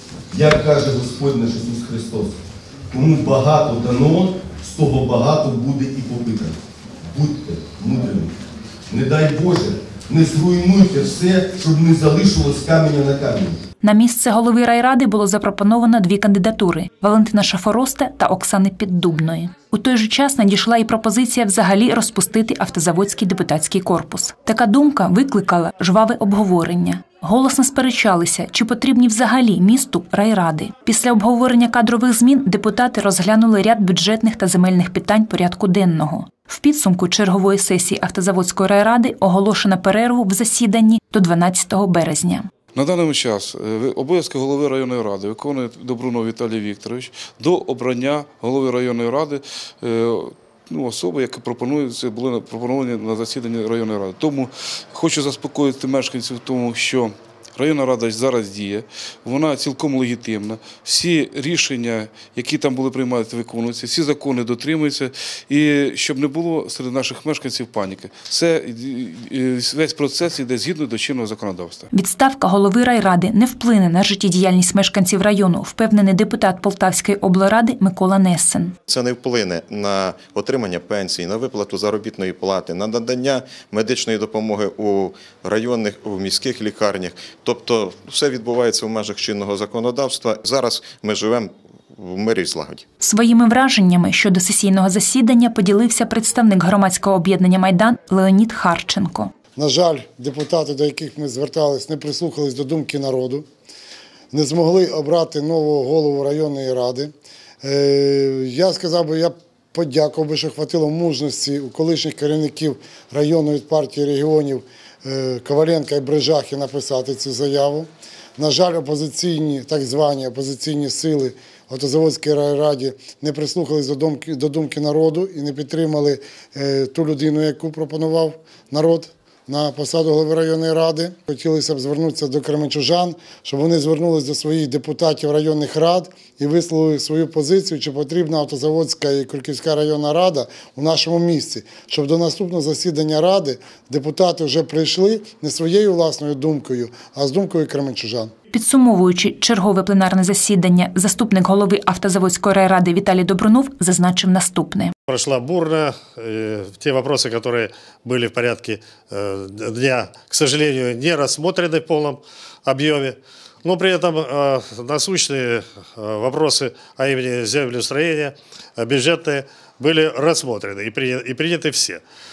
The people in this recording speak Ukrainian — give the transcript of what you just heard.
Як каже Господь наш Ісус Христос, кому багато дано, з того багато буде і попитано. будьте мудрими. Не дай Боже, не зруйнуйте все, щоб не залишилось каменя на камені. На місце голови райради було запропоновано дві кандидатури Валентина Шафоросте та Оксани Піддубної. У той же час надійшла і пропозиція взагалі розпустити автозаводський депутатський корпус. Така думка викликала жваве обговорення. Голосно сперечалися, чи потрібні взагалі місту райради. Після обговорення кадрових змін депутати розглянули ряд бюджетних та земельних питань порядку денного. В підсумку чергової сесії автозаводської райради оголошено перерву в засіданні до 12 березня. На даний час е, обов'язки голови районної ради виконує Добрунов Віталій Вікторович до обрання голови районної ради. е, Ну, особи, які пропонуються, були пропоновані на засіданні районної ради. Тому хочу заспокоїти мешканців в тому, що районна рада зараз діє, вона цілком легітимна. Всі рішення, які там були приймаються, виконуються, всі закони дотримуються, і щоб не було серед наших мешканців паніки. Це е, е, весь процес йде згідно до чинного законодавства. Відставка голови райради не вплине на життєдіяльність мешканців району, впевнений депутат Полтавської облради Микола Нессен. Це не вплине на отримання пенсій, на виплату заробітної плати, на надання медичної допомоги у районних, у міських лікарнях. Тобто все відбувається в межах чинного законодавства. Зараз ми живемо в мирі злагоді. Своїми враженнями щодо сесійного засідання поділився представник громадського об'єднання Майдан Леонід Харченко. На жаль, депутати, до яких ми звертались, не прислухались до думки народу, не змогли обрати нового голову районної ради. Е, Я сказав би, я подякував би, що хватило мужності у колишніх керівників району від партії регіонів Коваленка і Брижахи написати цю заяву. На жаль, опозиційні, так звані опозиційні сили Отозаводській райраді не прислухались до думки, до думки народу і не підтримали е, ту людину, яку пропонував народ на посаду голови районної ради. Хотілося б звернутися до кременчужан, щоб вони звернулися до своїх депутатів районних рад і висловили свою позицію, чи потрібна автозаводська і Крюківська районна рада у нашому місті, щоб до наступного засідання ради депутати вже прийшли не своєю власною думкою, а з думкою кременчужан. Підсумовуючи чергове пленарне засідання, заступник голови автозаводської райради Віталій Добрунов зазначив наступне. Прошла бурно. Э, Те вопросы, которые были в порядке э, дня, к сожалению, не рассмотрены в полном объеме. Но при этом э, насущные вопросы, а именно землеустроения, бюджетные, были рассмотрены и, приня- и приняты все.